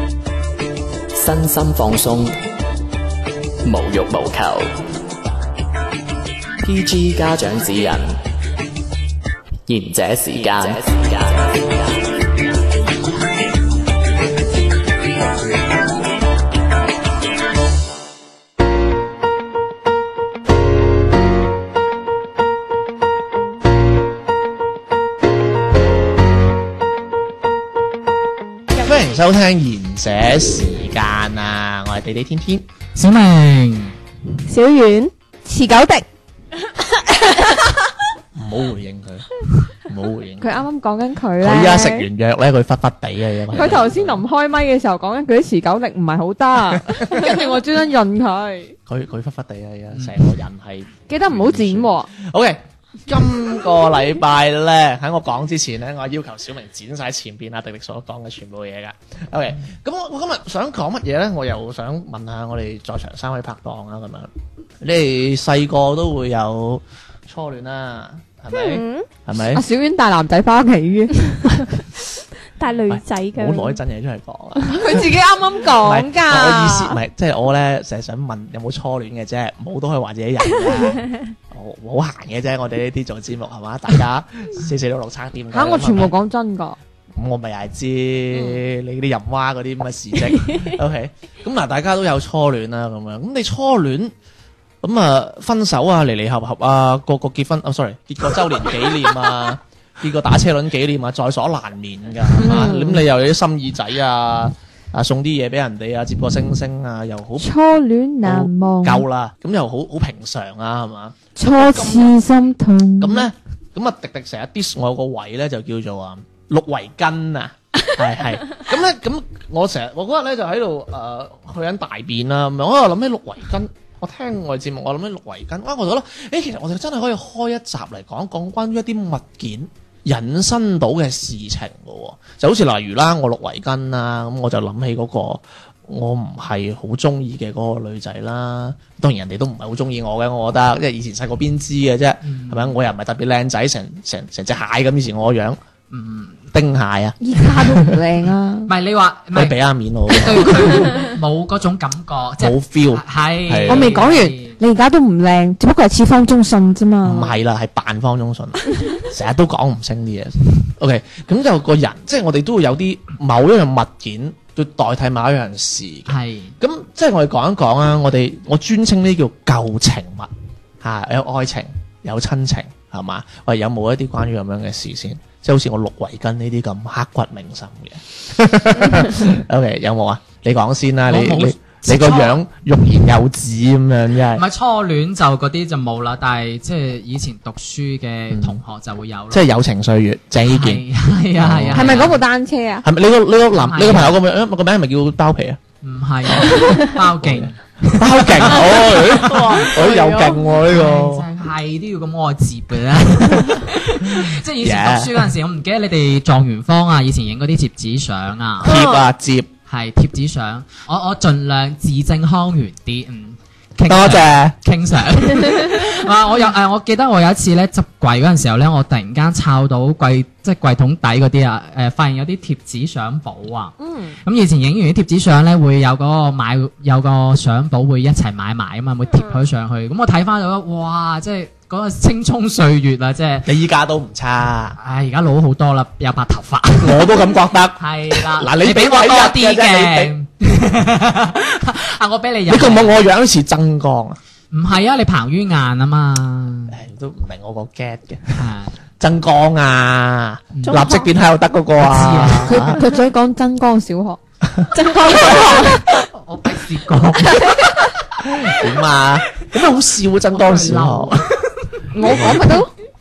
身心放鬆，無欲無求。PG 家長指引，賢者時間。歡迎收聽賢者時間啊！我係地地天天，小明小遠，持久迪，唔好回應佢，唔好回應佢啱啱講緊佢咧，佢依家食完藥咧，佢忽忽地啊！因為佢頭先臨開咪嘅時候講緊佢啲持久力唔 係好得，跟住我專登潤佢，佢佢忽忽地啊！而家成個人係。記得唔好剪喎。 OK，今個禮拜咧喺我講之前咧，我要求小明剪晒前邊阿迪迪所講嘅全部嘢噶。OK，咁我我今日想講乜嘢咧？我又想問下我哋在場三位拍檔啊，咁樣你哋細個都會有初戀啦，係咪？嗯，係咪阿？小婉帶男仔翻屋企嘅，但係女仔嘅，唔好攞真嘢出嚟講啊！佢自己啱啱唔講係哦㗎。我意思唔係，即係我咧成日想問有冇初戀嘅啫，冇都可以話自己有 嘅，好好閒嘅啫。我哋呢啲做節目係嘛，大家四四六六差點㗎啊嚇，我全部講真㗎。咁我咪又係知你啲淫蛙嗰啲咁嘅事跡。OK，咁嗱，大家都有初戀啦，咁樣咁你初戀咁啊分手啊，離離合合啊，個個結婚啊，sorry，結過周年紀念啊，結過打車輪紀念啊，在所難免㗎，係嘛？咁你又有啲心意仔啊，啊送啲嘢俾人哋啊，接個星星啊，又好初戀難忘，夠啦，咁又好好平常啊，係嘛？初次心痛。咁咧，咁啊，迪迪成日 diss 我有個位咧，就叫做啊綠圍巾啊，係係。咁咧，咁我成日我嗰日咧就喺度誒去緊大便啦，咁樣我又諗起綠圍巾。我聽我哋節目，我諗起綠圍巾，哇！我就覺得，誒，其實我哋真係可以開一集嚟講講關於一啲物件引申到嘅事情嘅喎，就好似例如啦，我綠圍巾啦，咁我就諗起嗰個我唔係好中意嘅嗰個女仔啦。當然人哋都唔係好中意我嘅，我覺得，因為以前細個邊知嘅啫，係咪、我又唔係特別靚仔，成成成隻蟹咁，以前我個樣，嗯，丁蟹啊，依家都唔靚啊唔！係你話唔你係俾 下面我，對佢冇嗰種感覺，即係冇 feel，係係我未講完，你而家都唔靚，只不過係似方中信啫哦嘛。唔係啦，係扮方中信，啊成日都講唔清啲嘢。OK，咁就個人，即係我哋都會有啲某一樣物件，去代替某一樣事嘅。係咁即係我哋講一講啊，我哋我專稱呢叫舊情物嚇、有愛情，有親情，係嘛？喂，有冇一啲關於咁樣嘅事先？即係好似我綠圍巾呢啲咁刻骨銘心嘅。OK，有 冇啊？你講先啦，你我冇你你個樣欲言又止咁樣，真唔係係初戀就嗰啲就冇啦，但係即係以前讀書嘅同學就會有咯。嗯即係哦友情歲月，鄭伊健。係係啊係啊，係咪嗰部單車啊？係咪你個你個男係你個朋友個名個名係咪叫包 皮啊？唔係啊包勁？ 包勁 哦，佢又勁喎呢係都要咁愛接嘅 咧，即係以前讀書嗰陣時，我唔記得你哋狀元坊啊，以前影嗰啲貼紙相啊個，貼啊接，係貼紙相，我我盡量字正腔圓啲，嗯，傾啊多上謝傾上。啊，我有誒，我記得我有一次咧執櫃嗰陣時候咧，我突然間抄到櫃即係櫃桶底嗰啲啊，誒發現有啲貼紙相簿啊。嗯，咁以前影完啲貼紙相咧，會有嗰個買有個相簿會一齊買埋啊嘛，會貼佢上去。咁我睇翻咗，哇！即係嗰個青葱歲月啊，即係，你依家都唔差，唉，而家老好多啦，有白頭髮，我都咁覺得。係啦。嗱你俾我俾多我啲一日啫嘅， 啊，我俾你有。你覺唔覺我樣似曾江啊？唔係啊，你彭于晏啊嘛，誒，都唔明我個 get 嘅。係曾江啊，立中學即變態又得嗰個啊 我，佢佢想講真光小學。我未試過。點啊？咁咪好笑啊！曾江 小學，我講咪得咯，